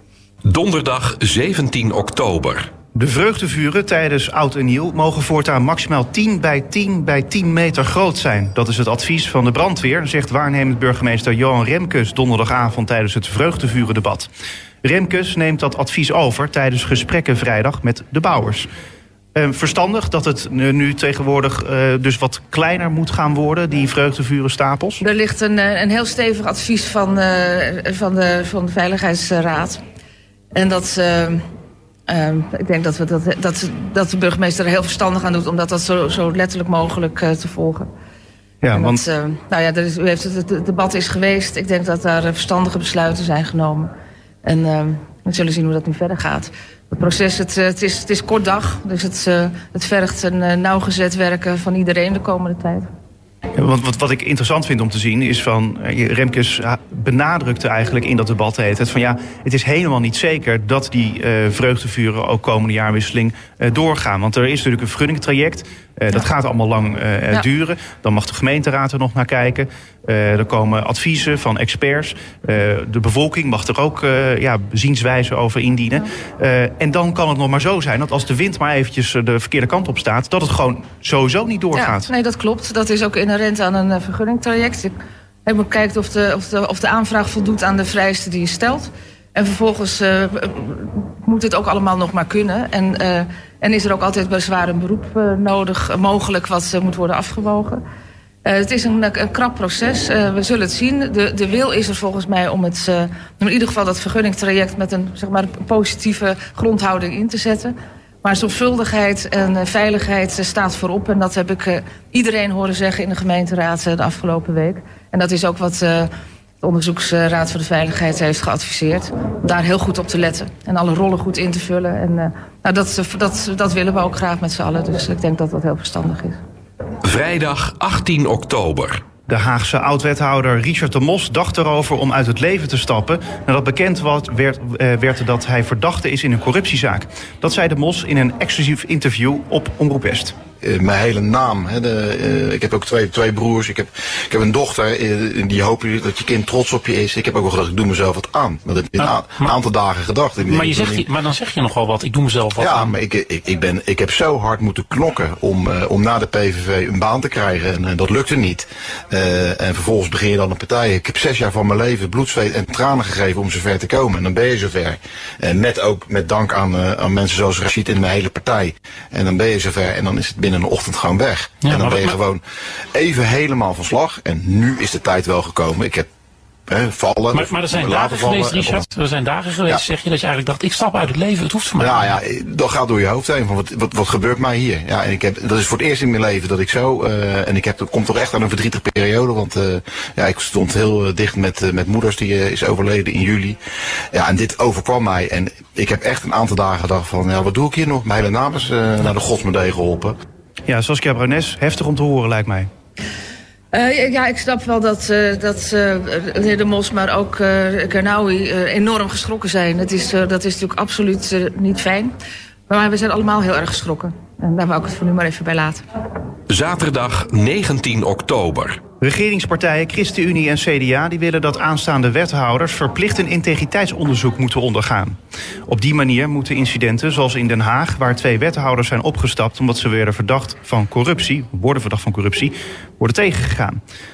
Donderdag 17 oktober. De vreugdevuren tijdens Oud en Nieuw mogen voortaan maximaal 10 bij 10 bij 10 meter groot zijn. Dat is het advies van de brandweer, zegt waarnemend burgemeester Johan Remkes donderdagavond tijdens het vreugdevurendebat. Remkes neemt dat advies over tijdens gesprekken vrijdag met de bouwers. Eh, verstandig dat het nu tegenwoordig eh, dus wat kleiner moet gaan worden, die vreugdevurenstapels. Er ligt een, eh, een heel stevig advies van, eh, van, de, van de Veiligheidsraad. En dat, Ehm, ik denk dat, we dat, dat, dat de burgemeester er heel verstandig aan doet om dat, zo, zo letterlijk mogelijk uh, te volgen. Ja, En want dat, nou ja, er is, u heeft het, het, debat is geweest. Ik denk dat daar verstandige besluiten zijn genomen. En ehm, we zullen zien hoe dat nu verder gaat. Het proces, het, eh, het, is, het is kort dag. Dus het, eh, het vergt een eh, nauwgezet werken van iedereen de komende tijd. Ja, want wat, wat ik interessant vind om te zien is van... Remkes benadrukte eigenlijk in dat debat heet het van ja, het is helemaal niet zeker dat die vreugdevuren ook komende jaarwisseling doorgaan. Want er is natuurlijk een vergunningtraject. Eh, Dat gaat allemaal lang Ja. duren. Dan mag de gemeenteraad er nog naar kijken. Eh, er komen adviezen van experts. Eh, de bevolking mag er ook eh, ja, zienswijzen over indienen. En dan kan het nog maar zo zijn dat als de wind maar eventjes de verkeerde kant op staat... dat het gewoon sowieso niet doorgaat. Nee, dat klopt. Dat is ook inherent aan een vergunningtraject. Ik heb bekijkt of de, of, de, of de aanvraag voldoet aan de vereisten die je stelt. En vervolgens moet het ook allemaal nog maar kunnen. En, en is er ook altijd bij zwaar een beroep nodig, mogelijk, wat moet worden afgewogen. Uh, het is een, krap proces. Uh, we zullen het zien. De, de wil is er volgens mij om het, uh, in ieder geval dat vergunningtraject met een, zeg maar, positieve grondhouding in te zetten. Maar zorgvuldigheid en veiligheid staat voorop. En dat heb ik iedereen horen zeggen in de gemeenteraad de afgelopen week. En dat is ook wat de Onderzoeksraad voor de Veiligheid heeft geadviseerd. Om daar heel goed op te letten. En alle rollen goed in te vullen. En nou, dat, dat, dat willen we ook graag met z'n allen. Dus ik denk dat dat heel verstandig is. Vrijdag 18 oktober. De Haagse oud-wethouder Richard de Mos dacht erover om uit het leven te stappen... nadat bekend werd, uh, werd dat hij verdachte is in een corruptiezaak. Dat zei de Mos in een exclusief interview op Omroep West. Uh, mijn hele naam. Hè, de, uh, ik heb ook twee, twee broers. Ik heb, ik heb een dochter. Uh, die hopen dat je kind trots op je is. Ik heb ook wel gedacht, ik doe mezelf wat aan. Dat heb ik Ah, een, een aantal dagen gedacht. Ik Maar, je zegt, je, maar dan zeg je nogal wat. Ik doe mezelf wat ja, aan. maar ik, ik, ik, ben, ik heb zo hard moeten knokken om, om na de PVV een baan te krijgen. En dat lukte niet. En vervolgens begin je dan een partij. Ik heb zes jaar van mijn leven bloed, zweet en tranen gegeven om zover te komen. En dan ben je zover. En met ook met dank aan, aan mensen zoals Rashid in mijn hele partij. En dan ben je zover. En dan is het binnen een ochtend gewoon weg. Ja, en dan ben je gewoon even helemaal van slag. En nu is de tijd wel gekomen. Ik heb hè, vallen. Maar, maar er zijn dagen vallen geweest, Richard. Er zijn dagen geweest, Ja. zeg je, dat je eigenlijk dacht, ik stap uit het leven. Het hoeft voor mij. Nou ja, dat gaat door je hoofd heen. Van wat, wat, wat gebeurt mij hier? Ja, en ik heb, dat is voor het eerst in mijn leven dat ik zo. Uh, en ik heb, dat komt toch echt aan een verdrietige periode. Want uh, ja, ik stond heel uh, dicht met, met moeders die is overleden in juli. Ja, en dit overkwam mij. En ik heb echt een aantal dagen gedacht van, ja, wat doe ik hier nog? Mijn hele naam is naar de godsmedee geholpen. Ja, Saskia Brunes, heftig om te horen lijkt mij. Uh, ja, ik snap wel dat, uh, dat uh, meneer De Mos, maar ook Karnaui enorm geschrokken zijn. Het is, dat is natuurlijk absoluut niet fijn. Maar we zijn allemaal heel erg geschrokken. En daar wou ik het voor nu maar even bij laten. Zaterdag 19 oktober. Regeringspartijen ChristenUnie en CDA die willen dat aanstaande wethouders verplicht een integriteitsonderzoek moeten ondergaan. Op die manier moeten incidenten zoals in Den Haag, waar twee wethouders zijn opgestapt omdat ze werden verdacht van corruptie, worden verdacht van corruptie, worden tegengegaan.